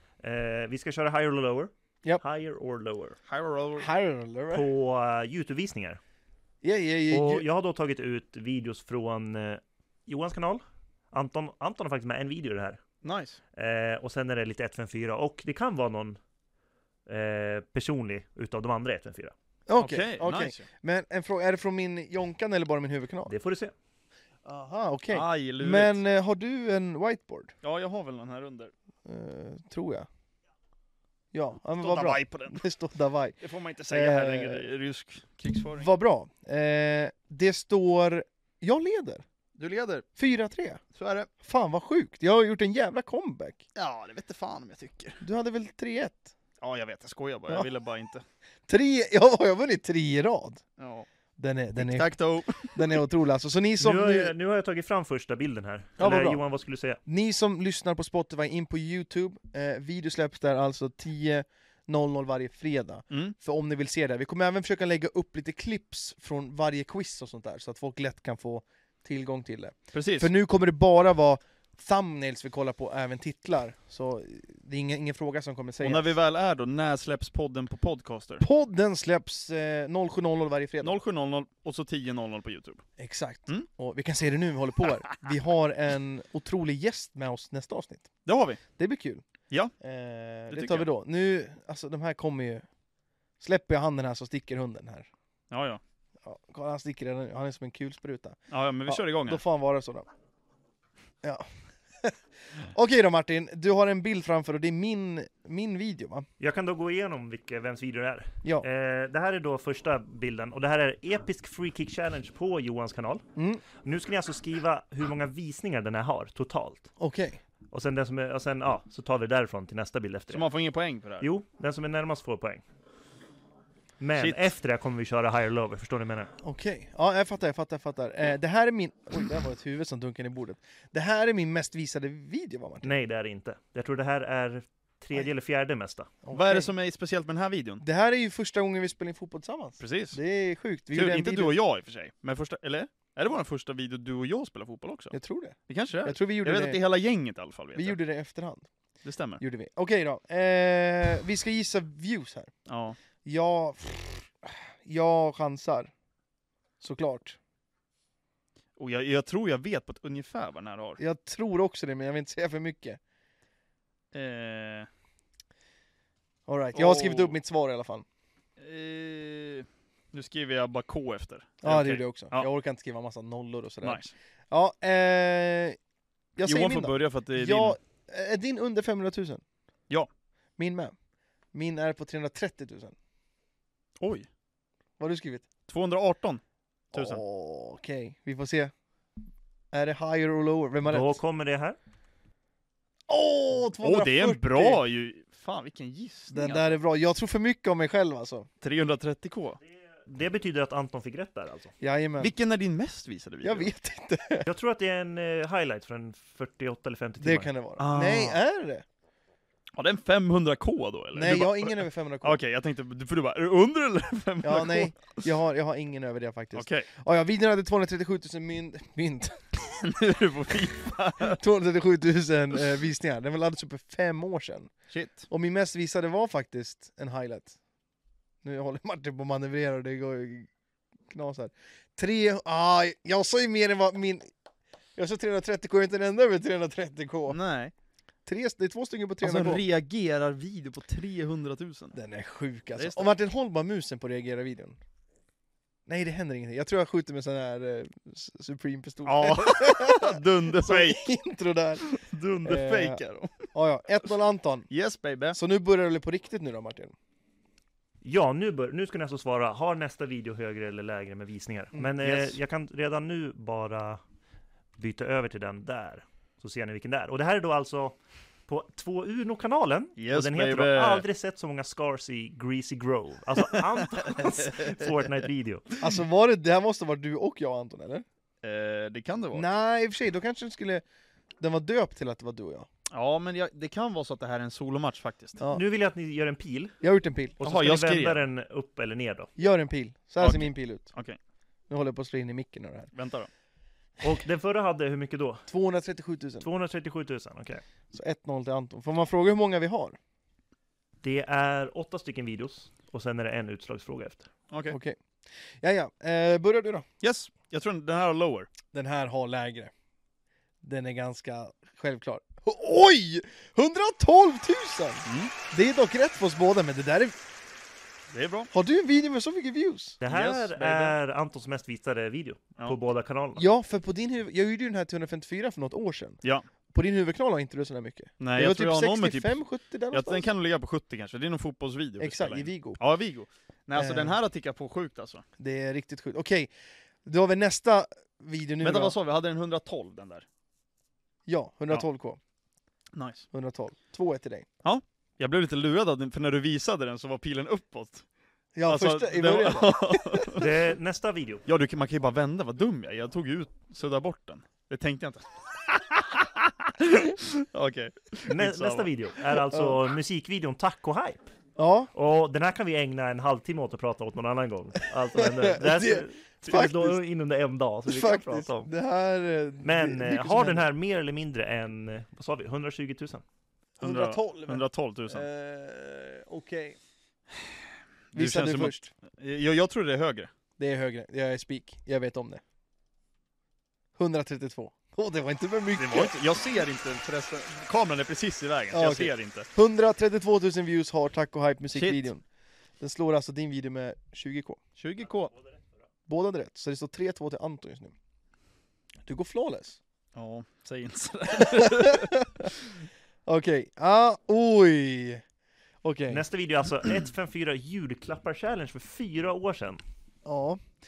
Eh, vi ska köra higher or lower. Japp. Higher or lower. Higher roller. Harler. På eh, Youtube-visningar. Ja, ja, ja, Och ja. jag har då tagit ut videos från eh, Johans kanal. Anton, Anton har faktiskt med en video i det här. Nice. Eh, och sen är det lite 154 och det kan vara någon eh, personlig utav de andra 154. Okej, okej. nice. Men en fråga, är det från min Jonkan eller bara min huvudkanal? Det får du se. Aha, okej. Aj, lurigt. Men eh, har du en whiteboard? Ja, jag har väl någon här under. Eh, tror jag. Ja, ja men Stå vad bra. Davai på den. Det står Davai. Det får man inte säga här Eh, längre, det är rysk krigsföring. Vad bra. Eh, det står... Jag leder. Du leder, 4-3. så är det. Fan vad sjukt. Jag har gjort en jävla comeback. Ja, det vet fan om jag tycker. Du hade väl 3-1? Ja, jag vet, jag skojar bara. Ja. Jag ville bara inte. Tre... Ja, jag har vunnit tre i rad. Ja. Den är, den är, Tack då. den är otrolig alltså. Så ni som... Nu har, jag, nu har jag tagit fram första bilden här. Ja, vad Eller bra. Johan, vad skulle du säga? Ni som lyssnar på Spotify, in på Youtube. Eh, video släpps där alltså 10.00 varje fredag. Mm. För om ni vill se det. Vi kommer även försöka lägga upp lite clips från varje quiz och sånt där, så att folk lätt kan få tillgång till det. Precis. För nu kommer det bara vara thumbnails vi kollar på, även titlar. Så eh, det är ingen, ingen fråga som kommer Och säga. när vi väl är då, när släpps podden på Podcaster? Podden släpps eh, 07.00 varje fredag. 07.00 och så 10.00 på Youtube. Exakt. Mm. Och vi kan se det nu, vi håller på här. Vi har en otrolig gäst med oss nästa avsnitt. Det har vi. Det blir kul. Ja, eh, det, tycker tar vi jag. då. Nu, alltså de här kommer ju... Släpper jag handen här så sticker hunden här. Ja, ja. Ja, kolla, han sticker redan nu. Han är som en kulspruta. Ja, ja men vi Ja, kör igång Då här. får han vara så då. Ja. Okej då Martin, du har en bild framför och det är min, min video va? Jag kan då gå igenom vilka, vems video det är. Ja. Eh, det här är då första bilden och det här är Episk Free Kick Challenge på Johans kanal. Mm. Nu ska ni alltså skriva hur många visningar den här har totalt. Okej. Och sen den som är, och sen ja, så tar vi därifrån till nästa bild efter Så det. man får ingen poäng för det här? Jo, den som är närmast får poäng. Men Shit. efter det här kommer vi köra higher lower, förstår ni vad jag menar? Okej, ja jag fattar, jag fattar, jag fattar. Eh, det här är min... Oj, där var ett huvud som dunkade i bordet. Det här är min mest visade video va Martin? Nej, det är det inte. Jag tror det här är tredje eller fjärde mesta. Vad är Okej. det som är speciellt med den här videon? Det här är ju första gången vi spelar in fotboll tillsammans. Precis. Det är sjukt. Vi Kul, gjorde en inte video... du och jag i och för sig, men första, eller? Är det vår första video du och jag spelar fotboll också? Jag tror det. Det kanske det är? Jag tror vi Jag gjorde vet det. att det är hela gänget i alla fall vet vi jag. gjorde det i efterhand. Det stämmer. Gjorde vi. Okej då. Eh, vi ska gissa views här. Ja. Jag... Jag chansar. Såklart. Och jag, jag tror jag vet på ett ungefär vad den här har. Jag tror också det, men jag vill inte säga för mycket. Eh, All right. jag har Oh. skrivit upp mitt svar i alla fall. eh, nu skriver jag bara K efter. Ja, det gjorde jag också. Ja. Jag orkar inte skriva massa nollor och sådär. Nice. Ja, eh, jag säger Johan min får då. börja för att det är Ja, din. är din under 500 000? Ja. Min med. Min är på 330 000. Vad Oj. har du skrivit? 218 tusen. Åh, Okej, vi får se. Är det higher or lower? Vem har Då rätt? kommer det här. Åh, Åh, 240! det är en bra ju! Fan vilken gissning! Den där är bra. Jag tror för mycket om mig själv alltså. alltså. 330k. Det betyder att Anton fick rätt där alltså. Jajamän. Vilken är din mest visade video? Jag vet inte. Jag tror att det är en eh, highlight från 48 eller 50 timmar. Det kan det vara. Ah. Nej, är det Har den 500k då eller? Nej, Du jag bara- har ingen över 500 k. Okej, jag tänkte, för du bara, är det under eller 500k? Ja, nej. Jag har, jag har ingen över det faktiskt. Ah, Okej, Ja, ja, videon hade 237 000 mynt... mynt. nu är du på fint. 237 000 eh, visningar. Den laddades upp för fem år sedan. Shit. Och min mest visade var faktiskt en highlight. Nu håller Martin på att manövrera och det går ju knas här. Tre... Ah, jag sa ju mer än vad min... Jag sa 330k, inte en enda över 330k. Nej. Tre, det är två stycken på 300k. Mm. Alltså reagerar video på 300 000. Den är sjuk Just alltså. det. Och Martin, håll bara musen på reagera-videon. Nej, det händer ingenting. Jag tror jag skjuter med sån här eh, s- Supreme-pistol. Ja, dunderfejk. Intro där. Eh, Dunderfejk är de. Ja, ja. 1-0 Anton. Yes baby. Så nu börjar det väl på riktigt nu då, Martin? Ja, nu, bör, nu ska ni alltså svara, har nästa video högre eller lägre med visningar? Men eh, Mm. yes. jag kan redan nu bara byta över till den där, så ser ni vilken det är. Och det här är då alltså på 2 Uno-kanalen, Yes, och den heter baby. då Aldrig sett så många scars i Greasy Grove. Alltså Antons Fortnite-video. Alltså var det, det här måste vara du och jag Anton, eller? Eh, det kan det vara. Nej, i och för sig, då kanske den skulle... Den var döpt till att det var du och jag. Ja, men jag, det kan vara så att det här är en solomatch faktiskt. Ja. Nu vill jag att ni gör en pil, Jag har gjort en pil. och så Jaha, jag ska ni skrev. vända den upp eller ner då. Gör en pil. Så här Okej. ser min pil ut. Okej, Nu håller jag på att slå in i micken och det här. vänta då. Och den förra hade hur mycket då? 237 000. 237 000, okej. Så 1-0 till Anton. Får man fråga hur många vi har? Det är åtta stycken videos, och sen är det en utslagsfråga efter. Okej. Okej. Ja, ja. Eh, börjar du då. Yes, jag tror den här har lower. Den här har lägre. Den är ganska självklar. Oj! 112 000! Mm. Det är dock rätt för oss båda, men det där är... Det är bra. Har du en video med så mycket views? Det här Yes, baby. är Antons mest visade video Ja. på båda kanalerna. Ja, för på din huvud... Jag gjorde ju den här 354 för något år sedan. Ja. På din huvudkanal har inte du så där mycket. Nej, det jag var tror jag har någon med typ typ... 65-70 där Ja, den någonstans. kan nog ligga på 70 kanske, det är någon fotbollsvideo vi Exakt, spelar i in. Vigo. Ja, Vigo. Nej alltså Eh. den här har tickat på sjukt alltså. Det är riktigt sjukt. Okej, då har vi nästa video nu Vänta då. vad sa vi, hade den 112 den där? Ja, 112k. Nice. 112. 2-1 till dig. Jag blev lite lurad av den, för när du visade den så var pilen uppåt. Ja, första i den början. Alltså, var... Det är nästa video. Ja du, kan- man kan ju bara vända, vad dum jag är. Jag tog ju ut, sudda bort den. Det tänkte jag inte. Okej. Nä, Skitsamma. nästa video är alltså musikvideon Taco Hype. Ja, Och den här kan vi ägna en halvtimme åt att prata åt någon annan gång. Alltså, den, det Det- här skulle slå faktiskt. in under en dag, så vi kan faktiskt. prata om. Det här... eh, Men det- eh, mycket som har den händer. Mm. här mer eller mindre än, eh, vad sa vi, 120 000? 112. 112 000. Eh, Okej. Du Visa känns du som att- först. Jag, jag tror det är högre. Det är högre. Jag är spik. Jag vet om det. 132. Åh, det var inte för Det mycket. var inte, jag ser inte förresten. Kameran är precis i vägen, så Ja, jag okej. ser inte. 132 000 views har Taco Hype musikvideon. Den slår alltså din video med 20k. 20k. Båda hade rätt, så det står 3-2 till Anton just nu. Du går flawless. Ja, säg inte sådär. Okej, ah, oj! Okej, Nästa video är alltså 154 julklappar challenge för fyra år sedan. ja.